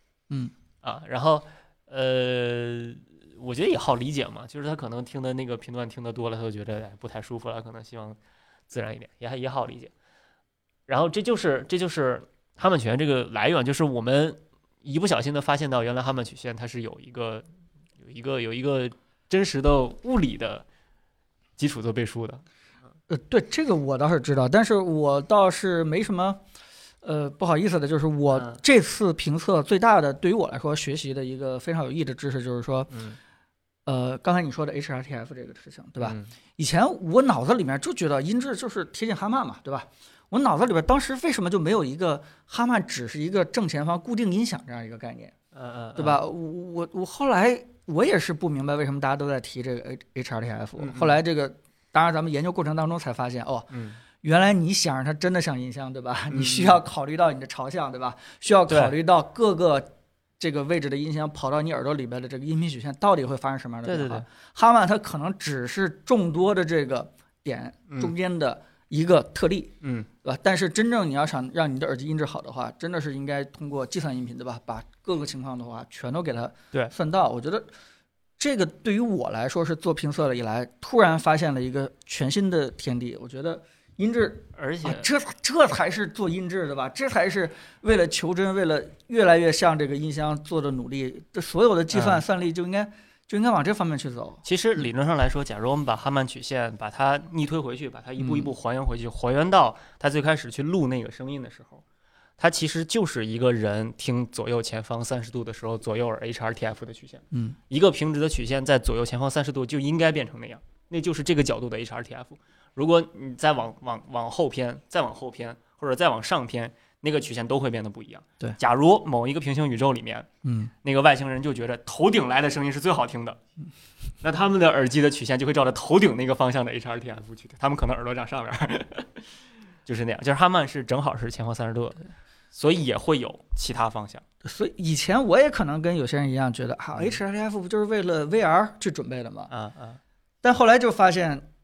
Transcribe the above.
嗯啊，然后呃，我觉得也好理解嘛，就是他可能听的那个频段听得多了，他就觉得哎不太舒服了，可能希望自然一点，也还也好理解。然后这就是这就是哈曼曲线这个来源，就是我们一不小心的发现到，原来哈曼曲线它是有一个有一个有一个真实的物理的基础做背书的。呃，对这个我倒是知道，但是我倒是没什么，呃，不好意思的，就是我嗯这次评测最大的对于我来说学习的一个非常有益的知识，就是说，嗯，呃，刚才你说的 HRTF 这个事情，对吧？嗯？以前我脑子里面就觉得音质就是贴近哈曼嘛，对吧？我脑子里边当时为什么就没有一个哈曼只是一个正前方固定音响这样一个概念，嗯嗯，对吧？我我我后来我也是不明白为什么大家都在提这个 H HRTF，后来这个当然咱们研究过程当中才发现，哦，嗯？原来你想让它真的像音箱，对吧？嗯你需要考虑到你的朝向，对吧？需要考虑到各个这个位置的音箱跑到你耳朵里边的这个音频曲线到底会发生什么样的变化。对对对，哈曼它可能只是众多的这个点嗯中间的一个特例，嗯对吧？但是真正你要想让你的耳机音质好的话，真的是应该通过计算音频，对吧？把各个情况的话全都给它算到。我觉得这个对于我来说是做评测了以来，突然发现了一个全新的天地。我觉得音质而且啊，这这才是做音质的吧？这才是为了求真，为了越来越像这个音箱做的努力。这所有的计算嗯算力就应该、就应该往这方面去走。其实理论上来说，假如我们把哈曼曲线把它逆推回去，把它一步一嗯步还原回去，还原到他最开始去录那个声音的时候，它其实就是一个人听左右前方三十度的时候，左右耳 HRTF 的曲线。嗯一个平直的曲线在左右前方三十度就应该变成那样，那就是这个角度的 HRTF。如果你再往往往后偏，再往后偏，或者再往上偏，那个曲线都会变得不一样。对假如某一个平行宇宙里面，嗯，那个外星人就觉得头顶来的声音是最好听的，那他们的耳机的曲线就会照着头顶那个方向的 HRTF 去，他们可能耳朵长上边儿，就是那样。就是哈曼是正好是前后三十度，所以也会有其他方向。所以以前我也可能跟有些人一样，觉得啊嗯，HRTF 不就是为了 VR 去准备的吗？啊啊，但后来就发现，